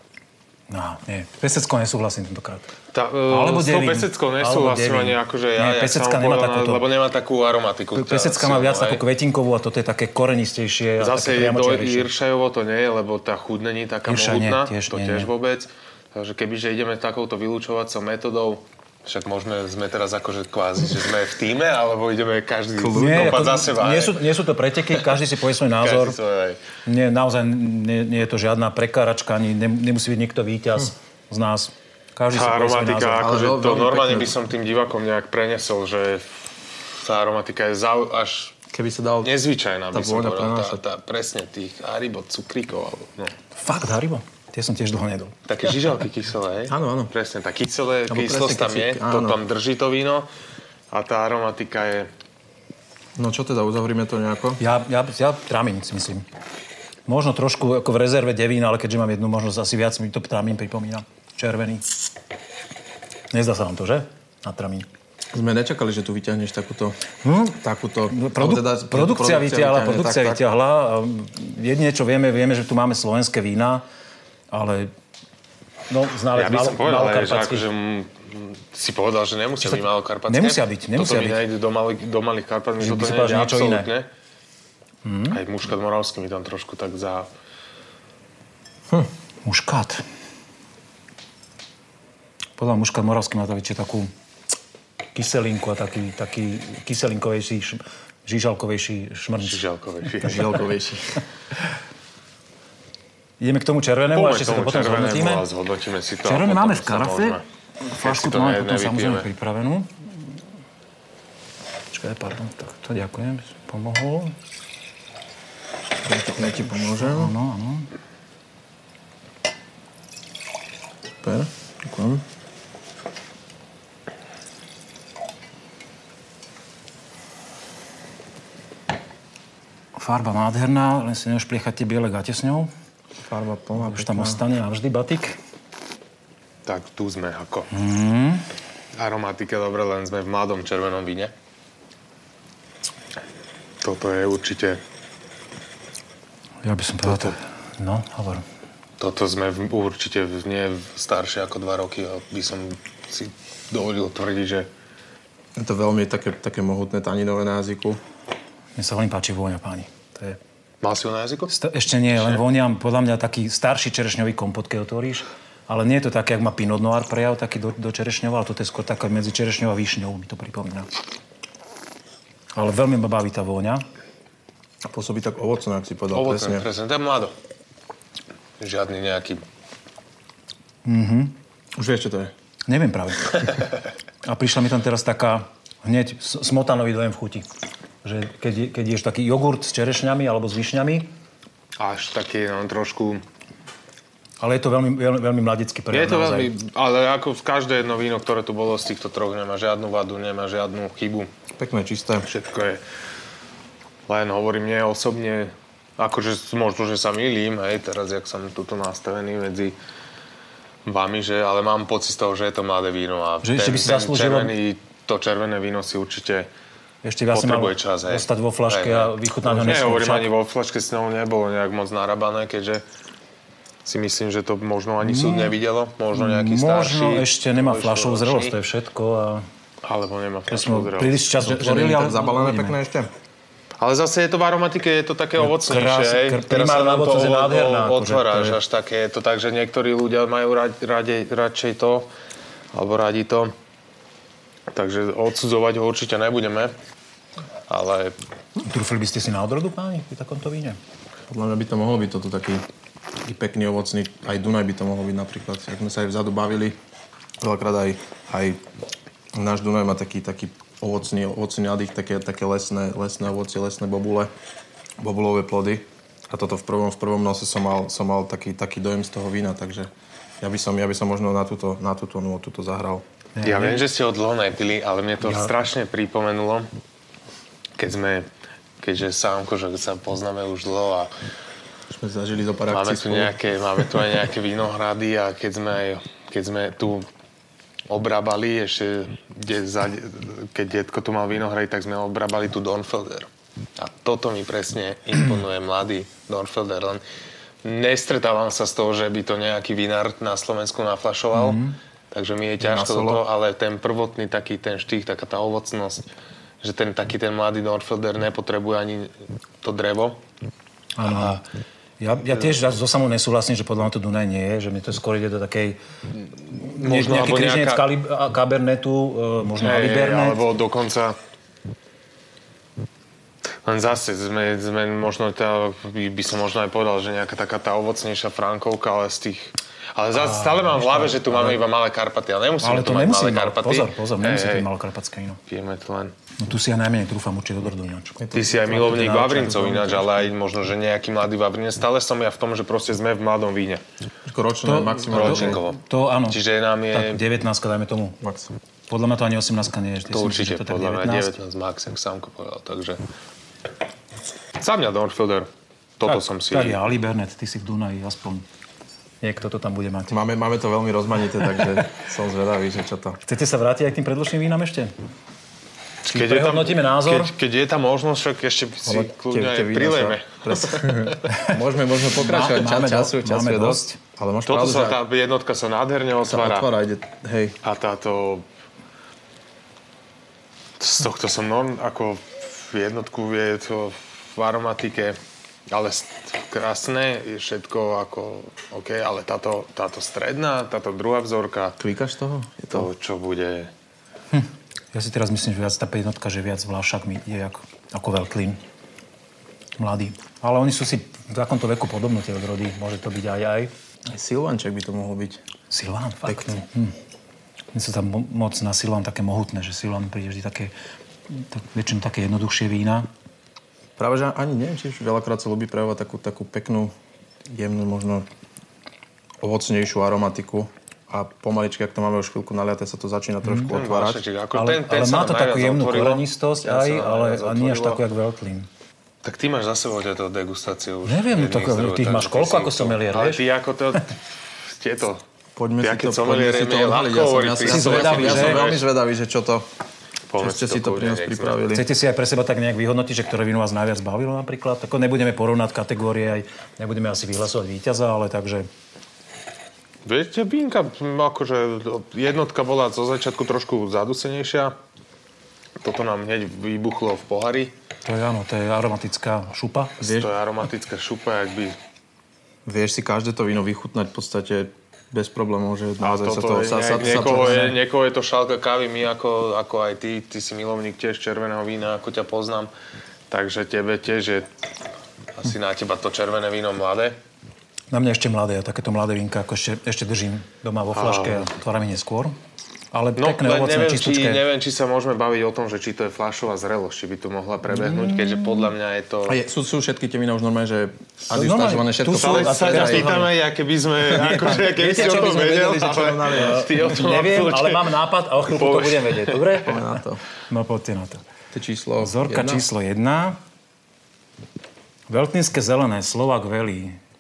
No, nie, peseckou nesúhlasím tentokrát. Tá, Alebo alebo s tou devín. peseckou Alebo nesúhlasím devín. ani akože Nie, ja, jak pesecka som vám nemá povedal, takúto- lebo nemá takú aromatiku. ktorá Pesecka má silnú, viac hej. takú kvetinkovú a toto je také korenistejšie. a Zase také je do priamočiarejšie. Iršajovo to nie je, lebo tá chuť není taká Irša nie, mohutná, tiež to nie, tiež nie. vôbec. Takže kebyže ideme takouto vylúčovacou metodou, však možno sme teraz akože kvázi, že sme v týme, alebo ideme každý Nie, kopať ako- za seba. nie, hej. sú, nie sú to preteky, každý si povie svoj Každý názor. svoje, hej. Nie, naozaj nie, nie je to žiadna prekáračka, ani ne, nemusí byť nikto víťaz z nás. Každý si Tá povie svoj názor. Hm. aromatika, akože Ale veľ- to veľmi normálne pekné. by som tým divakom nejak prenesol, že tá aromatika je zau, až Keby sa dal... nezvyčajná, Tá by som vôňa povedal. Tá, prenáša. tá, presne tých aribo cukríkov. Alebo, no. Fakt, Haribo? Tie som tiež dlho nedol. Také žižalky kyselé, hej? Áno, áno. Presne, tá kyselé, Alebo kyslosť presne, tam keď je, si- to áno. tam drží to víno a tá aromatika je... No čo teda, uzavrime to nejako? Ja, ja, ja trámim, si myslím. Možno trošku ako v rezerve devín, ale keďže mám jednu možnosť, asi viac mi to trámim pripomína. Červený. Nezdá sa vám to, že? Na tramín. Sme nečakali, že tu vyťahneš takúto... Hm? Takúto... Produ- teda, produkcia vyťahla, vyťahne, produkcia tak, tak. vyťahla. Ehm, Jedine, čo vieme, vieme, že tu máme slovenské vína, ale no, znalec Ja by som povedal, ale, že malokarpatských. akože m, m, si povedal, že nemusia byť malokarpatské. Nemusia byť, nemusia Toto mi byť. nejde do, malých, do malých Karpat, mi Že by toto si povedal, nejde že niečo iné. absolútne. Mm. Aj muškat moravský mi tam trošku tak za... Hm, Muškát. Podľa mňa muškát moravský má to väčšie takú kyselinku a taký, taký kyselinkovejší, šm- žižalkovejší šmrnč. Žižalkovejší. Žielkovejší. Ideme k tomu červenému, a Poďme ešte k si to tomu potom červenému zhodnotíme. a zhodnotíme si to. a Červené potom máme v sa karafe, môžeme- keď flašku si to máme ne- potom samozrejme nevypijeme. pripravenú. Počkaj, pardon, tak to ďakujem, že si pomohol. Ja ti pomôžem. Áno, áno. Super. Ďakujem. Farba nádherná, len si neošpliechať tie biele gate s ňou. Farba plná. Už tam ostane navždy batik. Tak tu sme ako. Aromatika, dobre, len sme v mladom červenom víne. Toto je určite... Ja by som povedal... No, hovor. Toto sme v, určite v, nie v- staršie ako dva roky a by som si dovolil tvrdiť, že Je to veľmi také, také mohutné taninové na jazyku. Mne sa veľmi páči vôňa, páni. To je... mal si ho na jazyku? St- ešte nie, len voniam podľa mňa taký starší čerešňový kompot, keď otvoríš. Ale nie je to také, ak má Pinot Noir prejav, taký do, do čerešňova, ale toto je skôr taká medzi čerešňou a výšňou, mi to pripomína. Ale veľmi ma baví tá vôňa. A pôsobí tak ovocne, ak si povedal. No, presne. Ovocné, presne, to je mlado. Žiadny nejaký... Už vieš, čo to je. Neviem práve. A prišla mi tam teraz taká hneď s- smotanový dojem v chuti. Že keď, je- keď ješ taký jogurt s čerešňami alebo s višňami, Až taký, no, trošku... ale je to veľmi, veľmi, veľmi mladický prejav. Je to naozaj. veľmi... Ale ako v každé jedno víno, ktoré tu bolo z týchto troch, nemá žiadnu vadu, nemá žiadnu chybu. Pekné, čisté. Všetko je Len hovorím, mne osobne, akože možno, že sa milím, hej, teraz, jak som tuto nastavený medzi vami, že, ale mám pocit z toho, že je to mladé víno a Že ešte by si zaslúžilo- červený, to červené víno si určite Ešte viac si mal potrebuje čas, hej. dostať vo flaške Hej, a hej. vychutnať ho neskôr. Nehovorím však. ani vo flaške, s ňou nebolo nejak moc narabané, keďže si myslím, že to možno ani súd nevidelo, možno nejaký starší. Mm. Možno ešte nemá možno flašovú ročný, zrelosť, to je všetko. A Alebo nemá ja sme ho flašovú zrelosť. príliš čas Že otvorili, nie je ale... tak zabalené uvidíme. pekné ešte? Ale zase je to v aromatike, je to také ovocnejšie. krás- hej. kr- Teraz sa primárna nám to ovocnosť je o- o- nádherná, akože, to otváraš je- až také. Je to tak, že niektorí ľudia majú ra- rade, radšej to, alebo radi to. Takže odsudzovať ho určite nebudeme. Ale Trúfli by ste si na odrodu, páni, pri takomto víne? Podľa mňa by to mohol byť toto taký taký pekný ovocný, aj Dunaj by to mohol byť napríklad, ak sme sa aj vzadu bavili, veľakrát aj, aj náš Dunaj má taký, taký ovocný, ovocný nadých, také, také lesné, lesné ovocie, lesné bobule, bobulové plody. A toto v prvom, v prvom nose som mal, som mal taký, taký dojem z toho vína, takže ja by som, ja by som možno na túto, na túto nôtu to zahral. Ja viem, že ste ho dlho nepili, ale mne to strašne pripomenulo, keď sme, keďže sám že sa poznáme už dlho a Už sme zažili zo pár akcií máme tu, spolu. nejaké, máme tu aj nejaké vinohrady a keď sme, aj, keď sme tu obrábali, ešte de, za, keď detko tu mal vinohrady, tak sme obrábali tu Donfelder. A toto mi presne imponuje mladý Donfelder, len nestretávam sa s toho, že by to nejaký vinár na Slovensku naflašoval, takže mi je ťažko Mhm. Na solo. toto, ale ten prvotný taký ten štých, taká tá ovocnosť, že ten taký ten mladý Donfelder nepotrebuje ani to drevo, Áno. áno. Ja, ja tiež ja so samou nesúhlasím, že podľa mňa to Dunaj nie je, že mi to skôr ide do takej... Nie, Možno, nejaký alebo križnec nejaká- kalib- a- Cabernetu, e, možno Hej, Alibernet. Alebo dokonca... Len zase sme, sme možno tá, by by som možno aj povedal, že nejaká taká tá ovocnejšia frankovka, ale z tých... Ale zase stále mám v hlave, že tu máme iba malé Karpaty, ale Ale nemusíme tu to mať malé nemusí byť mal, Karpaty. pozor, pozor, Hej, nemusí to hej, byť malokarpatské víno. Pijeme to len. No tu si ja najmenej trúfam určite do Bordeaux ináč. Ty si aj milovník Vavrincov ináč, ale aj možno, že nejaký mladý Vavrinec. Stále som ja v tom, že proste sme v mladom víne. Ako ročné, To- maximálne. Ročinkovo. To áno. Čiže nám je... Tak 19, dajme tomu. Max. Podľa mňa to ani 18 nie je. Ty si myslíš, To určite, že to tak podľa mňa 19 max, jak Samko povedal, takže... Za mňa Dornfelder. Toto som si... Tak je Alibernet, ty si v Dunaji aspoň. Niekto to tam bude mať. Máme, máme to veľmi rozmanité, takže som zvedavý, že čo to... Chcete sa vrátiť aj k tým predložným vínam ešte? Keď prehodnotíme názor? Keď, keď je tá možnosť, však ešte si Ale kľudne aj vína sa- prilejme. Presne. Môžeme, môžeme pokračovať. Máme- Ča- máme času, do- času máme je dosť. dosť. Ale máš Toto pravdu, sa, že tá jednotka sa nádherne sa otvára. otvára. Ide, hej, A táto... Z tohto som norm, ako v jednotku je to v aromatike, ale st- krásne, je všetko ako OK, ale táto, táto stredná, táto druhá vzorka, klikaš toho? Je to... to, čo bude Ja si teraz myslím, že viac tá jednotka, že viac vlášak mi je ako, ako veľklín. Mladý. Ale oni sú si v takomto veku podobno tie odrody. Môže to byť aj aj. Aj Silvanček by to mohol byť. Silván, fakt. Hm. Mne sa tam mo- moc na Silván také mohutné, že Silván príde vždy také, tak, väčšinou také jednoduchšie vína. Práve, že ani neviem, či už veľakrát sa ľubí prejavovať takú, takú peknú, jemnú, možno ovocnejšiu aromatiku. A pomaličky, ak to máme už chvíľku naliaté, sa to začína trošku No, otvárať. Vášeček, ako Ale, ten, ten ale sa má nám to najviac takú jemnú otvorilo. korenistosť Ten sa aj, nám ale najviac a nie až otvorilo. takú, jak veľklín. Tak ty máš za sebou tieto degustácie už. Neviem, no jedných tak zdrojov, tých takže máš ty koľko si ako už- somelier, Ale vieš? ty ako to... Tieto. Poďme Ty, si aké to, poďme somelier si to je odhaliť. Ja ľahko som, hovoriť, ja, ty som si zvedavý, ja zvedavý, som že? veľmi zvedavý, že čo to... Čo Povedzme ste si to to pri nás kľudne, nech sme- pripravili. Chcete si aj pre seba tak nejak vyhodnotiť, že ktoré víno vás najviac bavilo napríklad? Tako nebudeme porovnať kategórie, aj nebudeme asi vyhlasovať víťaza, ale takže... Viete, Binka, m, akože jednotka bola zo začiatku trošku zadusenejšia. Toto nám hneď vybuchlo v pohári. To je áno, to je aromatická šupa. Vieš- To je aromatická šupa, jak by... Vieš si každé to víno vychutnať v podstate bez problémov, že A naozaj sa to... toto je, Sa, sa, sa, nejak, niekoho, to- je, niekoho je to šálka kávy, my ako, ako aj ty, ty si milovník tiež červeného vína, ako ťa poznám. Takže tebe tiež je asi na teba to červené víno mladé. Na mňa ešte mladé, ja takéto mladé vínka ako ešte, ešte držím doma vo flaške a otváram ich neskôr. Ale No, pekné, len ovocné, neviem či, čistučké. neviem, či sa môžeme baviť o tom, že či to je flašová zrelosť, či by to mohla Mm. prebehnúť, keďže podľa mňa je to... A je, sú, sú všetky tie vína už normálne, že No normálne, adjustázované všetko. tu sú- Ale a sa ťa teraz- pýtame, aké by sme, akože, aké by viete, si o čo by tom sme vedel, vedeli, že čo nám ale nalievaš? ty o tom Neviem, absolútne- ale mám nápad a o chvíľku to Povieš. budem vedieť, dobre? Poďme na to. No poďte na to. To je číslo Vzorka jedna. číslo 1. Veltínske zelené, Slovak Valley.